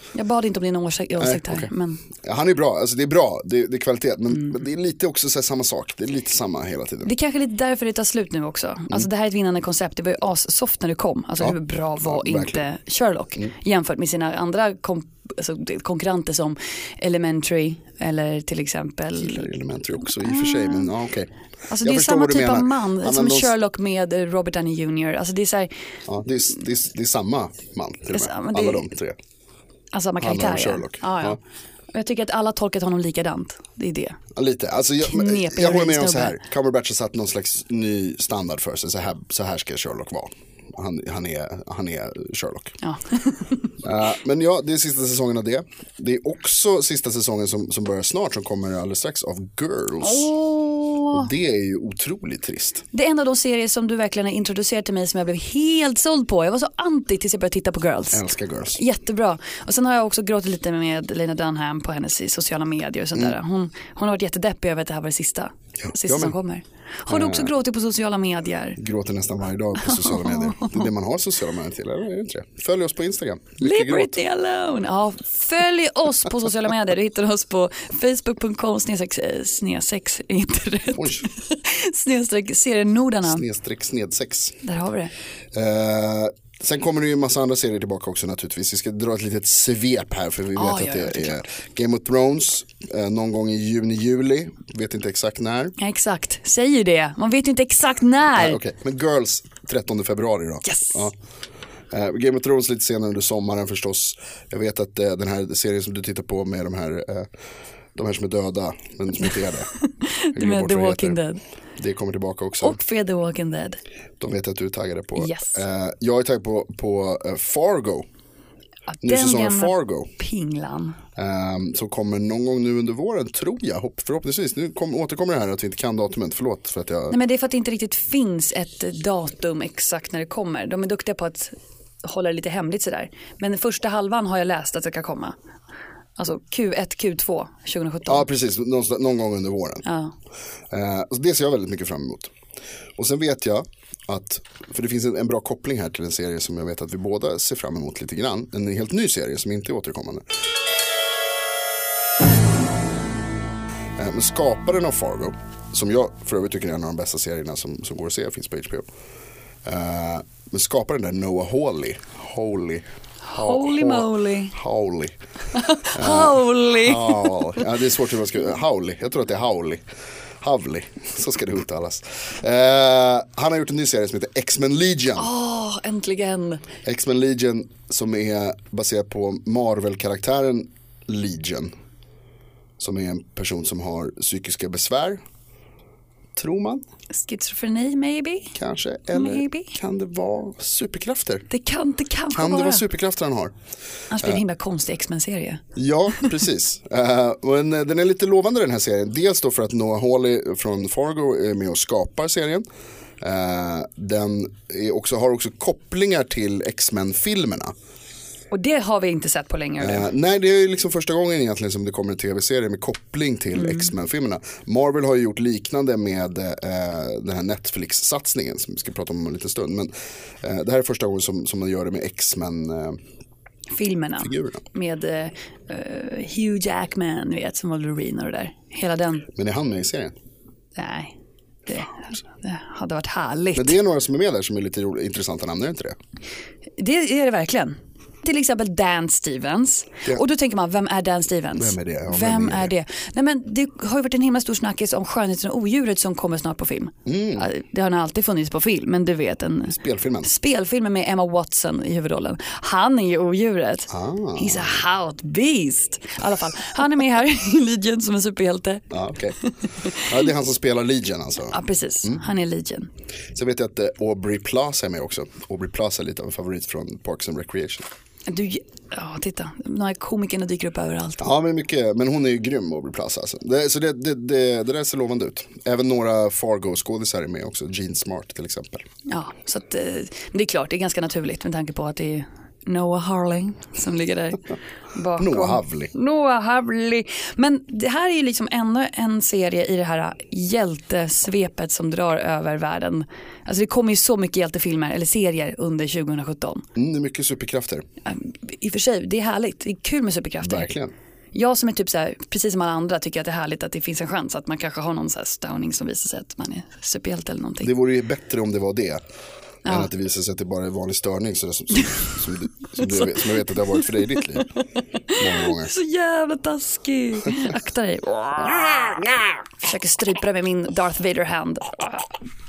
Jag bad inte om din åsikt åsikt här okej. men Han är bra, alltså det är bra, det, det är kvalitet. Men men det är lite också så här samma sak, det är lite samma hela tiden. Mm. det är kanske lite därför det tar slut nu också. Alltså det här är ett vinnande koncept, det var ju assoft när du kom. Alltså Mm. Ja. hur bra var Ja, verkligen. Mm. inte Sherlock jämfört med sina andra kom- alltså, konkurrenter som Elementary eller till exempel Eller Elementary också i och för sig, men ja okej. Alltså Jag det är förstår samma vad du typ menar. av man Ja, som men de- Sherlock med eh, Robert Downey Jr. Alltså det är så här, Ja, det, är, det, är, det är samma man till och med. Ja, men det- Alla de tre. alltså samma Handlar om karaktär. ja. Sherlock. Ja, ja. Ja. Och jag tycker att alla har tolkat honom likadant. Det är det. Ja, Lite, alltså jag, men- Knepig jag håller med om heroinsnubbe. så här. Cumberbatch har satt någon slags ny standard för sig. Så här, så här ska Sherlock vara. Han, han, är, han är Sherlock. Ja. Eh, men ja, det är sista säsongen av det. Det är också sista säsongen som, som börjar snart, som kommer alldeles strax, av Girls. Och det är ju otroligt trist. Det är en av de serier som du verkligen har introducerat till mig som jag blev helt såld på. Jag var så anti tills jag började titta på Girls. Jag älskar Girls. Jättebra. Och sen har jag också gråtit lite med Lena Dunham på hennes i sociala medier och sånt där. Mm. Hon, hon har varit jättedeppig över att det här var det sista. sista jag som med. kommer. Har du också Eh. gråtit på sociala medier? Gråter nästan varje dag på sociala medier. Det är det man har sociala medier till, eller är det inte det? Följ oss på Instagram. Lycka gråt. Liberty alone. Ja, följ oss på sociala medier. Du hittar oss på facebook.com snedstreck eh, snedsex, inte rätt. Oj. Snedstreck serienordarna. Snedstreck snedsex. Där har vi det. Eh, sen kommer det ju en massa andra serier tillbaka också naturligtvis. Vi ska dra ett litet svep här för vi vet Ja, att ja, det ja, det är är Game of Thrones eh, någon gång i juni-juli. Vet inte exakt när. Ja, exakt, säger ju det. Man vet ju inte exakt när. Nej, okej. Men Girls 13 februari då. Yes. Ja. Eh, Game of Thrones lite senare under sommaren förstås. Jag vet att eh, den här serien som du tittar på med de här, eh, de här som är döda men som inte är det. Jag Du glömmer menar bort The vad det Walking heter. Dead. Det kommer tillbaka också. Och Fear the Walking Dead. De vet att du är taggade på. Yes. Eh, jag är taggad på, på eh, Fargo. Ja, Ny säsong av Fargo. pinglan. Ehm, som kommer någon gång nu under våren, tror jag, hopp, förhoppningsvis. Nu kom, återkommer det här att vi inte kan datumet, förlåt för att jag... Nej men det är för att det inte riktigt finns ett datum exakt när det kommer. De är duktiga på att hålla det lite hemligt sådär. Men den första halvan har jag läst att det ska komma. Alltså Q1, Q2 2017. Ja, precis, någonstans- någon gång under våren. Ja. Eh, och det ser jag väldigt mycket fram emot. Och sen vet jag att, för det finns en, en bra koppling här till en serie som jag vet att vi båda ser fram emot lite grann. En helt ny serie som inte är återkommande. Eh, men skaparen av Fargo, som jag för övrigt tycker är en av de bästa serierna som, som går att se, finns på HBO. Eh, men skaparen där, Noah Hawley. Hawley. Ha- Holy Ha- moly. Hawley. Holy! Ja, ja, det är svårt hur man ska Howley, jag tror att det är Howley. Havli, så ska det uttalas. Eh, han har gjort en ny serie som heter X-Men Legion. Åh, äntligen. X-Men Legion som är baserad på Marvel-karaktären Legion. Som är en person som har psykiska besvär. Tror man Schizofreni maybe? kanske. Eller Maybe. kan det vara superkrafter? Det kan, det kan, Kan det vara. vara superkrafter han har? Annars blir det en himla konstig X-Men-serie. Ja, precis. Eh, men eh, den är lite lovande den här serien. Dels då för att Noah Hawley från Fargo är med och skapar serien. Eh, den är också, har också kopplingar till X-Men-filmerna. Och det har vi inte sett på länge. eller? Eh, nej, det är ju liksom första gången egentligen som det kommer en tv-serie med koppling till X-Men-filmerna. Marvel har ju gjort liknande med eh, den här Netflix-satsningen som vi ska prata om om en liten stund. Men eh, det här är första gången som, som man gör det med X-Men. Eh, Filmerna. Figurerna. Med eh, eh, Hugh Jackman, du vet, som Wolverine och det där. Hela den. men är han med i serien? Nej, det, det hade varit härligt. Men det är några som är med där som är lite ro- intressanta namn, är det inte det? Det är det verkligen. till exempel Dan Stevens. Ja. Och då tänker man, vem är Dan Stevens? Vem är det? Ja, vem vem är är det? Nej, men det har ju varit en himla stor snackis om Skönheten och odjuret som kommer snart på film. Mm. Ja, Det har nog alltid funnits på film, men du vet en Spelfilmen. spelfilmen med Emma Watson i huvudrollen. Han är ju odjuret. Ah. He's a hot beast. I alla fall, han är med här i Legion som en superhjälte. Ja, okej. ja, det är han som spelar Legion alltså. Ja, precis. Han är Legion. Sen vet jag att eh, Aubrey Plaza är med också. Aubrey Plaza är lite av en favorit från Parks and Recreation. Du, ja, titta. De här komikerna dyker upp överallt. Ja, men, mycket, men hon är ju grym Aubrey Plaza. Alltså. Det, så det, det, det, det där ser lovande ut. Även några Fargo-skådisar är med också. Gene Smart till exempel. Ja, så att, eh, men det är klart, det är ganska naturligt med tanke på att det är Noah Harling som ligger där bakom. Noah Havli. Noah Havli. Men det här är ju liksom ännu en serie i det här hjältesvepet som drar över världen. Alltså det kommer ju så mycket hjältefilmer eller serier under 2017. Mm, det är mycket superkrafter. Ehm, I och för sig, det är härligt. Det är kul med superkrafter. Verkligen. Jag som är typ så här, precis som alla andra, tycker att det är härligt att det finns en chans att man kanske har någon så här störning som visar sig att man är superhjälte eller någonting. Det vore ju bättre om det var det. Än att det visar sig att det bara är vanlig störning så, som, som, som, du- som, du, som jag vet att det har varit för dig i ditt liv. Många gånger. Så jävla taskig. Akta dig. Försöker strypa dig med min Darth Vader-hand.